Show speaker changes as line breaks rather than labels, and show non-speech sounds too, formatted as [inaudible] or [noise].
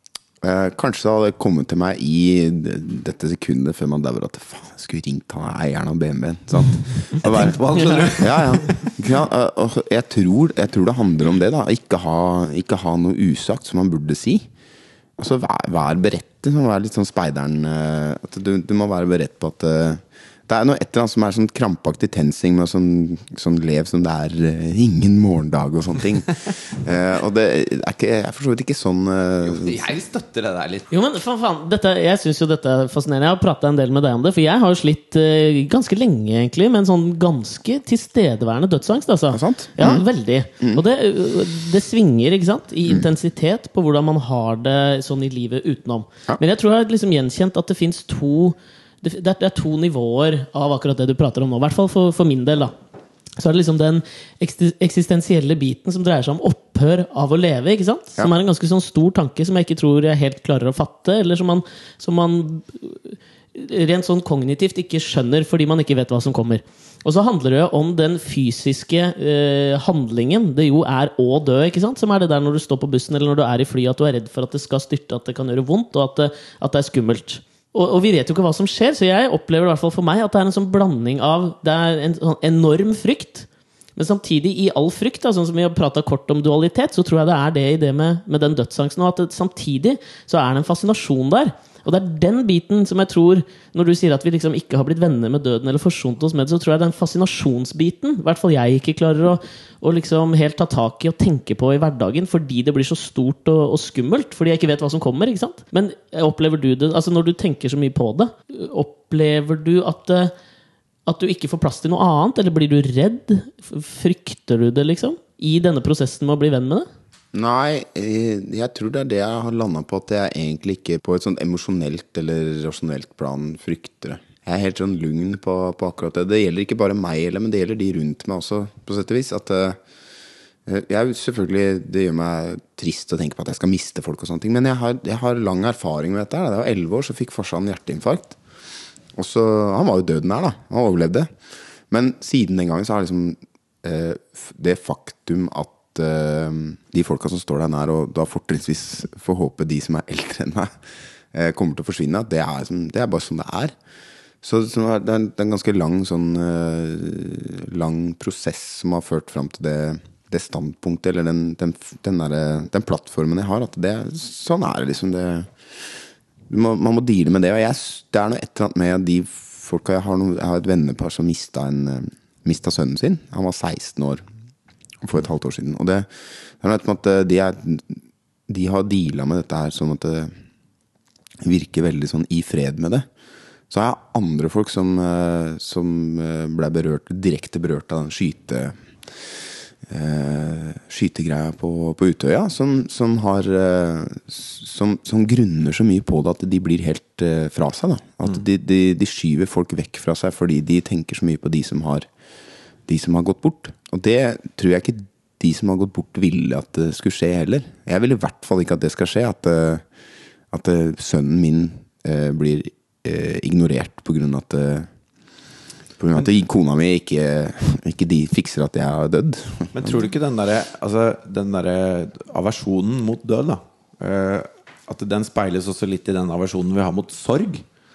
Eh, kanskje det hadde kommet til meg i dette sekundet før man dauer at faen, jeg skulle ringt han eieren av BMW-en. Sant? [laughs]
Jeg tenkte på han, skjønner du.
Ja, ja. Sant? Eh, og Jeg tror, jeg tror det handler om det. da Ikke ha, ikke ha noe usagt som man burde si. Altså, vær, vær beredt. Liksom. Vær litt sånn speideren. eh, du, du må være beredt på at eh, det er noe et eller annet som er sånn krampaktig tensing med sånn, sånn lev som det er eh, ingen morgendag og sånne ting. [laughs] Eh, og det er ikke, jeg er for så vidt ikke sånn eh,
Jeg støtter det der litt.
Jo, men faen, faen dette, Jeg syns jo dette er fascinerende. Jeg har prata en del med deg om det. For jeg har jo slitt eh, ganske lenge egentlig med en sånn ganske tilstedeværende dødsangst. Altså.
Er det sant?
Ja, veldig. Og det, det svinger ikke sant? i intensitet på hvordan man har det sånn i livet utenom.
Ja.
Men jeg tror jeg har liksom gjenkjent at det fins to det, det er- to nivåer av akkurat det du prater om nå. I hvert fall for, for min del. da så er det liksom den eksistensielle biten som dreier seg om opphør av å leve. ikke sant? Som er en ganske sånn stor tanke som jeg ikke tror jeg helt klarer å fatte. Eller som man, som man rent sånn kognitivt ikke skjønner fordi man ikke vet hva som kommer. Og så handler det om den fysiske eh, handlingen det jo er å dø. ikke sant? Som er det der når du står på bussen eller når du er i fly at du er redd for at det skal styrte, at det kan gjøre vondt, og at det, at det er skummelt. Og, og vi vet jo ikke hva som skjer, så jeg opplever i hvert fall for meg at det er en sånn blanding av Det er en sånn enorm frykt. Men samtidig, i all frykt, da, sånn som vi har prata kort om dualitet, så tror jeg det er det i det med, med den dødsangsten. Og at det, samtidig så er det en fascinasjon der. Og det er den biten som jeg tror Når du sier at vi liksom ikke har blitt venner med døden, eller forsont oss med det, så tror jeg den fascinasjonsbiten I hvert fall jeg ikke klarer å, å liksom helt ta tak i og tenke på i hverdagen, fordi det blir så stort og, og skummelt. Fordi jeg ikke vet hva som kommer. ikke sant? Men opplever du det Altså når du tenker så mye på det, opplever du at eh, at du ikke får plass til noe annet? Eller blir du redd? Frykter du det, liksom? I denne prosessen med å bli venn med det?
Nei, eh, jeg tror det er det jeg har landa på, at jeg egentlig ikke på et sånt emosjonelt eller rasjonelt plan frykter det. Jeg er helt sånn lugn på, på akkurat det. Det gjelder ikke bare meg, men det gjelder de rundt meg også, på sett og vis. At eh, jeg selvfølgelig, Det gjør meg trist å tenke på at jeg skal miste folk, og sånne ting men jeg har, jeg har lang erfaring med dette. Da jeg var elleve år, så fikk farsan hjerteinfarkt. Og så, Han var jo død nær, da. Han overlevde. Men siden den gangen så har liksom eh, det faktum at eh, de folka som står deg nær, og da fortrinnsvis får håpe de som er eldre enn meg, uh, kommer til å forsvinne, det er, det er bare sånn det er. Så, så det, er en, det er en ganske lang sånn uh, Lang prosess som har ført fram til det, det standpunktet, eller den, den, den, der, den plattformen jeg har. At det, sånn er det liksom. må, man må deale med det. Og jeg, det er noe et eller annet med de folka Jeg har, noe, jeg har et vennepar som mista, en, mista sønnen sin. Han var 16 år. For et halvt år siden. Og det, det er noe at de, er, de har deala med dette her sånn at det virker veldig sånn i fred med det. Så har jeg andre folk som, eh, som eh, ble berørt, direkte berørt av den skyte... eh, skytegreia på, på Utøya, som, som har eh, som, som grunner så mye på det at de blir helt eh, fra seg. Da. At de, de, de skyver folk vekk fra seg fordi de tenker så mye på de som har de som har gått bort. Og det tror jeg ikke de som har gått bort, ville at det skulle skje heller. Jeg vil i hvert fall ikke at det skal skje. At, eh, at eh, sønnen min eh, blir eh, ignorert på grunn av at eh, på grunn av at kona mi ikke, [laughs] ikke de fikser at jeg har dødd.
Men tror du ikke den derre altså, derre aversjonen mot død, da At den speiles også litt i den aversjonen vi har mot sorg?